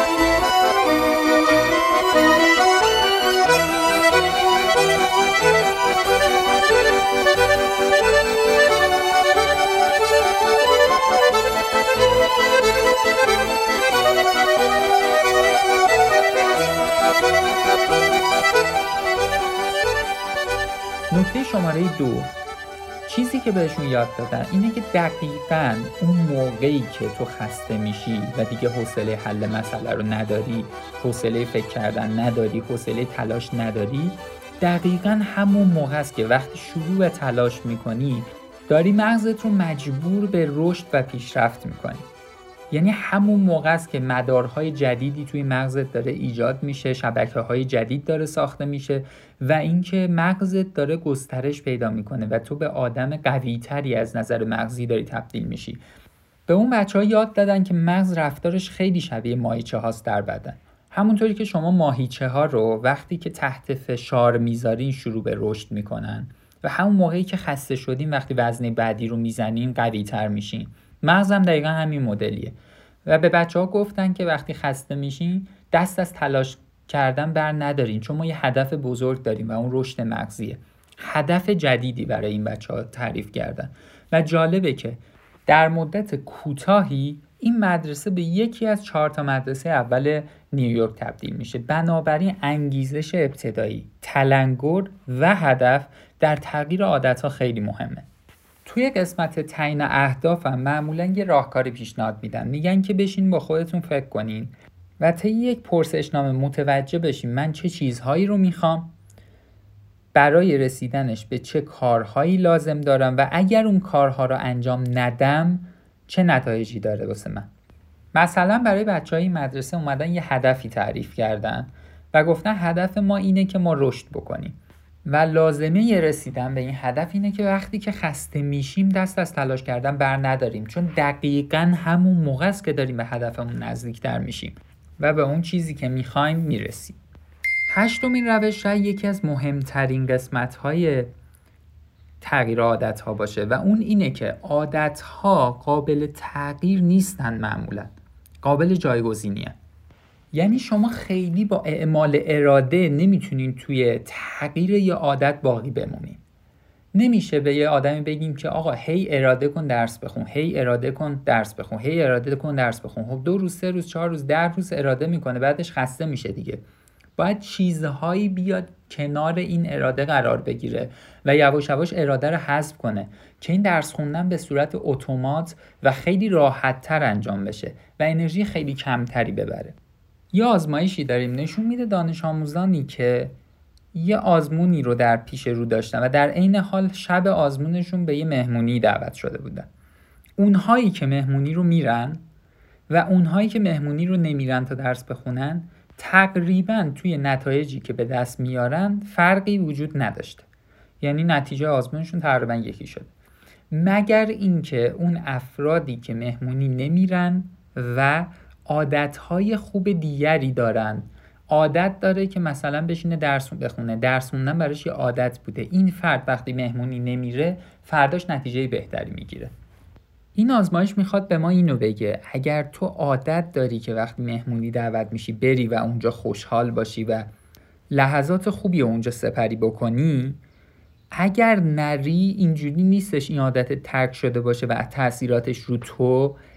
دادن. اینه که دقیقا اون موقعی که تو خسته میشی و دیگه حوصله حل مسئله رو نداری حوصله فکر کردن نداری حوصله تلاش نداری دقیقا همون موقع است که وقتی شروع به تلاش می‌کنی داری مغزت رو مجبور به رشد و پیشرفت می‌کنی. یعنی همون موقع است که مدارهای جدیدی توی مغزت داره ایجاد میشه شبکه های جدید داره ساخته میشه و اینکه مغزت داره گسترش پیدا می‌کنه و تو به آدم قویتری از نظر مغزی داری تبدیل میشی. به اون بچه ها یاد دادن که مغز رفتارش خیلی شبیه ماهیچه هاست در بدن. همونطوری که شما ماهیچه ها رو وقتی که تحت فشار می‌ذارین شروع به رشد می‌کنن و همون موقعی که خسته شدین وقتی وزن بعدی رو می‌زنین قوی تر میشین. مغزم دقیقا همین مدلیه. و به بچه ها گفتن که وقتی خسته میشین دست از تلاش کردن بر ندارین چون ما یه هدف بزرگ داریم و اون رشد مغزیه. هدف جدیدی برای این بچه ها تعریف کردن. و جالبه که در مدت کوتاهی این مدرسه به یکی از چهار تا مدرسه اول نیویورک تبدیل میشه. بنابراین انگیزش ابتدایی تلنگر و هدف در تغییر عادت ها خیلی مهمه. توی قسمت تعیین اهدافم معمولا یه راهکاری پیشنهاد میدن. میگن که بشین با خودتون فکر کنین و طی یک پرسشنامه متوجه بشین من چه چیزهایی رو می‌خوام. برای رسیدنش به چه کارهایی لازم دارم و اگر اون کارها رو انجام ندم چه نتایجی داره واسه من؟ مثلا برای بچه های مدرسه اومدن یه هدفی تعریف کردن و گفتن هدف ما اینه که ما رشد بکنیم. و لازمه رسیدن به این هدف اینه که وقتی که خسته میشیم دست از تلاش کردن بر نداریم. چون دقیقا همون موقع است که داریم به هدفمون نزدیکتر میشیم و به اون چیزی که می‌خوایم می‌رسیم. هشتمین روش شاید یکی از مهمترین قسمت های تغییر عادت ها باشه و اون اینه که عادت ها قابل تغییر نیستن معمولا. قابل جایگزینی یعنی شما خیلی با اعمال اراده نمی‌تونین توی تغییر یه عادت باقی بمونین. نمیشه به یه آدمی بگیم که آقا هی اراده کن درس بخون هی اراده کن درس بخون هی اراده کن درس بخون. خب دو روز سه روز چهار روز ده روز اراده می‌کنه بعدش خسته میشه دیگه. باید چیزهایی بیاد کنار این اراده قرار بگیره و یواش یواش اراده رو حذف کنه که این درس خوندن به صورت اتومات و خیلی راحت تر انجام بشه و انرژی خیلی کمتری ببره. یه آزمایشی داریم. نشون میده دانش آموزانی که یه آزمونی رو در پیش رو داشتن و در عین حال شب آزمونشون به یه مهمونی دعوت شده بودن. اونهایی که مهمونی رو میرن و اونهایی که مهمونی رو نمیرن تا درس بخونن تقریبا توی نتایجی که به دست میارن فرقی وجود نداشته. یعنی نتیجه آزمونشون تقریبا یکی شد مگر اینکه اون افرادی که مهمونی نمیرن و عادتهای خوب دیگری دارن. عادت داره که مثلا بشینه درس بخونه. درس خوندن براش یه عادت بوده. این فرد وقتی مهمونی نمیره فرداش نتیجه بهتری می‌گیره. این آزمایش می‌خواد به ما اینو بگه. اگر تو عادت داری که وقتی مهمونی دعوت میشی بری و اونجا خوشحال باشی و لحظات خوبی اونجا سپری بکنی اگر نری اینجوری نیستش این عادت ترک شده باشه و تاثیراتش رو تو